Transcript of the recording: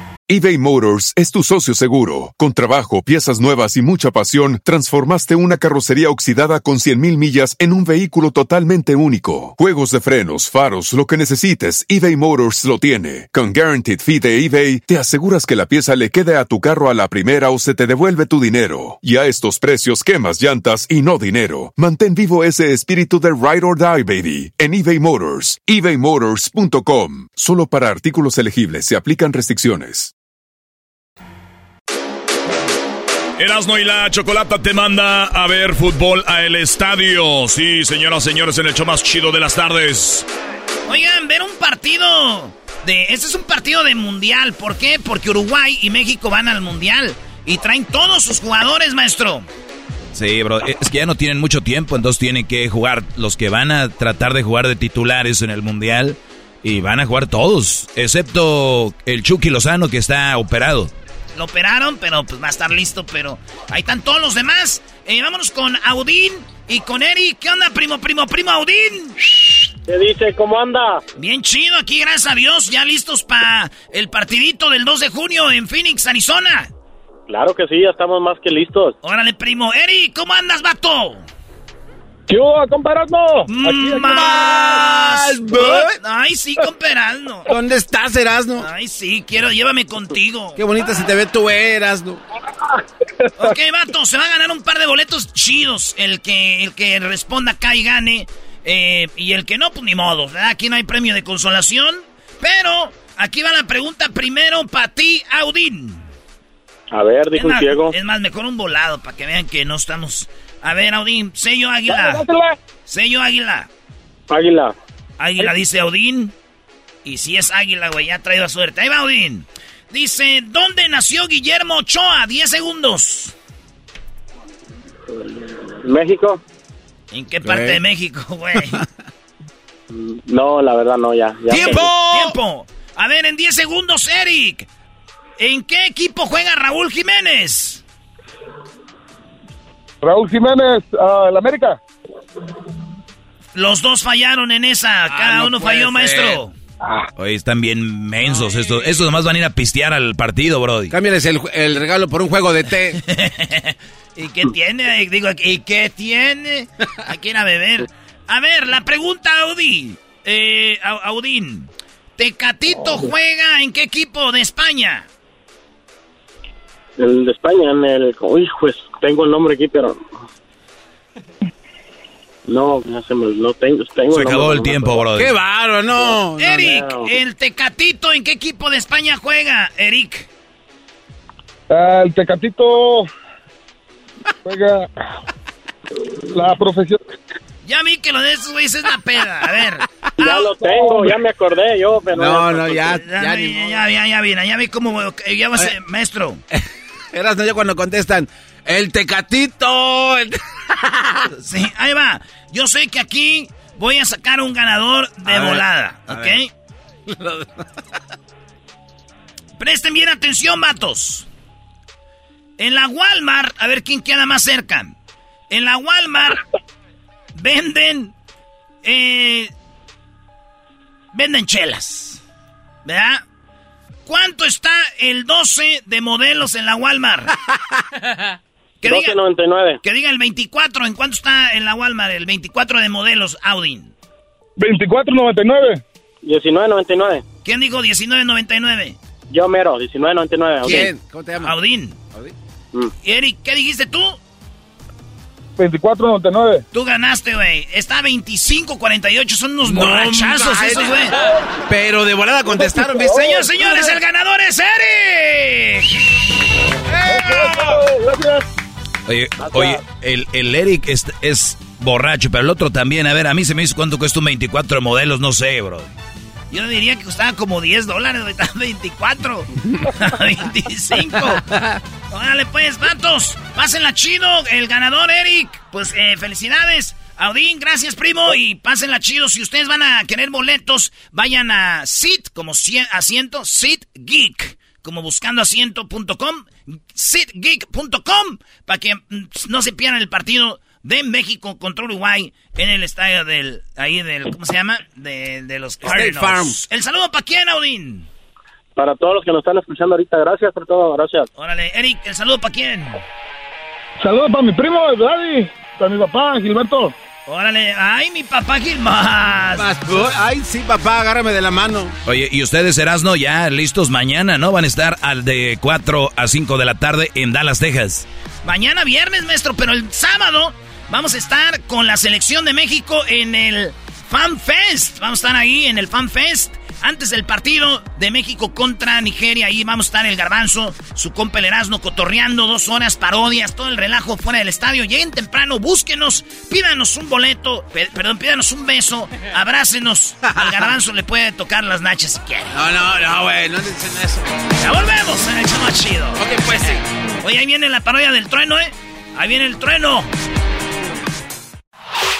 eBay Motors es tu socio seguro. Con trabajo, piezas nuevas y mucha pasión, transformaste una carrocería oxidada con 100.000 millas en un vehículo totalmente único. Juegos de frenos, faros, lo que necesites, eBay Motors lo tiene. Con Guaranteed Fee de eBay, te aseguras que la pieza le quede a tu carro a la primera o se te devuelve tu dinero. Y a estos precios, quemas llantas y no dinero. Mantén vivo ese espíritu de Ride or Die, baby, en eBay Motors. ebaymotors.com. Solo para artículos elegibles se aplican restricciones. Erasmo y la Chocolata te manda a ver fútbol a el estadio. Sí, señoras y señores, en el show más chido de las tardes. Oigan, ver un partido de... Este es un partido de mundial. ¿Por qué? Porque Uruguay y México van al mundial. Y traen todos sus jugadores, maestro. Sí, bro, es que ya no tienen mucho tiempo, entonces tienen que jugar los que van a tratar de jugar de titulares en el Mundial y van a jugar todos, excepto el Chucky Lozano que está operado. Lo operaron, pero pues va a estar listo, pero ahí están todos los demás. Eh, vámonos con Audín y con Eric. ¿Qué onda, primo, primo, primo Audín? ¿Qué dice? ¿Cómo anda? Bien chido aquí, gracias a Dios, ya listos para el partidito del 2 de junio en Phoenix, Arizona. Claro que sí, ya estamos más que listos. Órale, primo. Eric, ¿cómo andas, vato? ¿Qué hubo, comparando? Más. Ay, sí, comparando. ¿Dónde estás, Erasno? Ay, sí, quiero, llévame contigo. Qué bonita se te ve tu Erasno. Ok, vato, se va a ganar un par de boletos chidos. El que, el que responda acá y gane. eh, y el que no, pues ni modo. ¿verdad? Aquí no hay premio de consolación. Pero aquí va la pregunta primero para ti, Audín. A ver, dijo es un más, ciego. Es más, mejor un volado para que vean que no estamos. A ver, Audín, sello águila. Dásela. Sello águila. Águila. Águila dice Audín. Y si es águila, güey, ya ha traído suerte. Ahí va Audín. Dice, ¿dónde nació Guillermo Ochoa? 10 segundos. ¿México? ¿En qué parte de México, güey? No, la verdad no, ya. ya ¡Tiempo! ¡Tiempo! A ver, en 10 segundos, Eric. ¿En qué equipo juega Raúl Jiménez? Raúl Jiménez, ah, el América. Los dos fallaron en esa. Cada no uno falló, ser. maestro. Oye, están bien mensos estos. Estos nomás van a ir a pistear al partido, Brody. Cámbiales el, el regalo por un juego de té. ¿Y qué tiene? Digo, ¿y qué tiene? Que ir a beber. A ver, la pregunta, Audi. Eh, Au- Audín. ¿Tecatito juega en qué equipo de España? El de España, en el... Pues, tengo el nombre aquí, pero... No, ya se me... No tengo, tengo Se el acabó el no tiempo. Brody. ¡Qué bárbaro! No. Eric, no. el Tecatito, ¿en qué equipo de España juega? Eric. Ah, el Tecatito juega la profesión. Ya vi que lo de esos güeyes es la peda. A ver. Ya lo tengo, ya me acordé yo, pero... No, no, ya, Ya, ya, ya, ya, ya, vi, ya vi cómo... Ya va a ser, maestro. Erasno, ya cuando contestan, el tecatito. el- Sí, ahí va. Yo sé que aquí voy a sacar un ganador de A volada, ¿ok? Presten bien atención, matos. En la Walmart, a ver quién queda más cerca. En la Walmart venden, eh, venden chelas, ¿verdad? ¿Cuánto está el 12 de modelos en la Walmart? Que diga, 12.99. que diga el 24, ¿en cuánto está en la Walmart el 24 de modelos Audi? 24.99. 19.99. ¿Quién dijo 19.99? Yo mero, 19.99. ok. ¿Quién? ¿Cómo te llamas? Audín. Mm. Y Eric, ¿qué dijiste tú? 24.99. Tú ganaste, güey. Está 25.48, son unos No, borrachazos madre. esos, güey. Pero de volada contestaron, ¿viste? Señores, señores, el ganador es Eric. Gracias. Oye, oye el, el Eric es, es borracho, pero el otro también. A ver, a mí se me hizo cuánto cuesta un 24 de modelos, no sé, bro. Yo diría que costaba como 10 dólares. Está 24. 25. Órale, pues, vatos. Pásenla chido. El ganador, Eric. Pues, eh, felicidades. Audín, gracias, primo. Y pásenla chido. Si ustedes van a querer boletos, vayan a Sit, como cien- asiento, Sit Geek, como buscando asiento.com. sitgeek.com para que mm, no se pierdan el partido de México contra Uruguay en el estadio del, ahí del, ¿cómo se llama? De, de los Cardinals. El saludo para quién, Audín. Para todos los que nos están escuchando ahorita, gracias por todo, gracias. Órale, Eric, el saludo para quién. Saludos para mi primo, Daddy, para mi papá, Gilberto. Órale, ay, mi papá Gilmas. Ay, sí, papá, agárrame de la mano. Oye, y ustedes, Erasno, ya listos mañana, ¿no? Van a estar al de 4 a 5 de la tarde en Dallas, Texas. Mañana viernes, maestro, pero el sábado vamos a estar con la selección de México en el Fan Fest. Vamos a estar ahí en el Fan Fest. Antes del partido de México contra Nigeria, ahí vamos a estar el garbanzo, su compa el Erasmo, cotorreando dos horas, parodias, todo el relajo fuera del estadio. Lleguen temprano, búsquenos, pídanos un boleto, pe- perdón, pídanos un beso, abrácenos. Al garbanzo le puede tocar las nachas si quiere. No, no, no, güey, no dicen eso. Ya volvemos en el show más chido. Ok, pues sí. Oye, ahí viene la parodia del trueno, ¿eh? Ahí viene el trueno.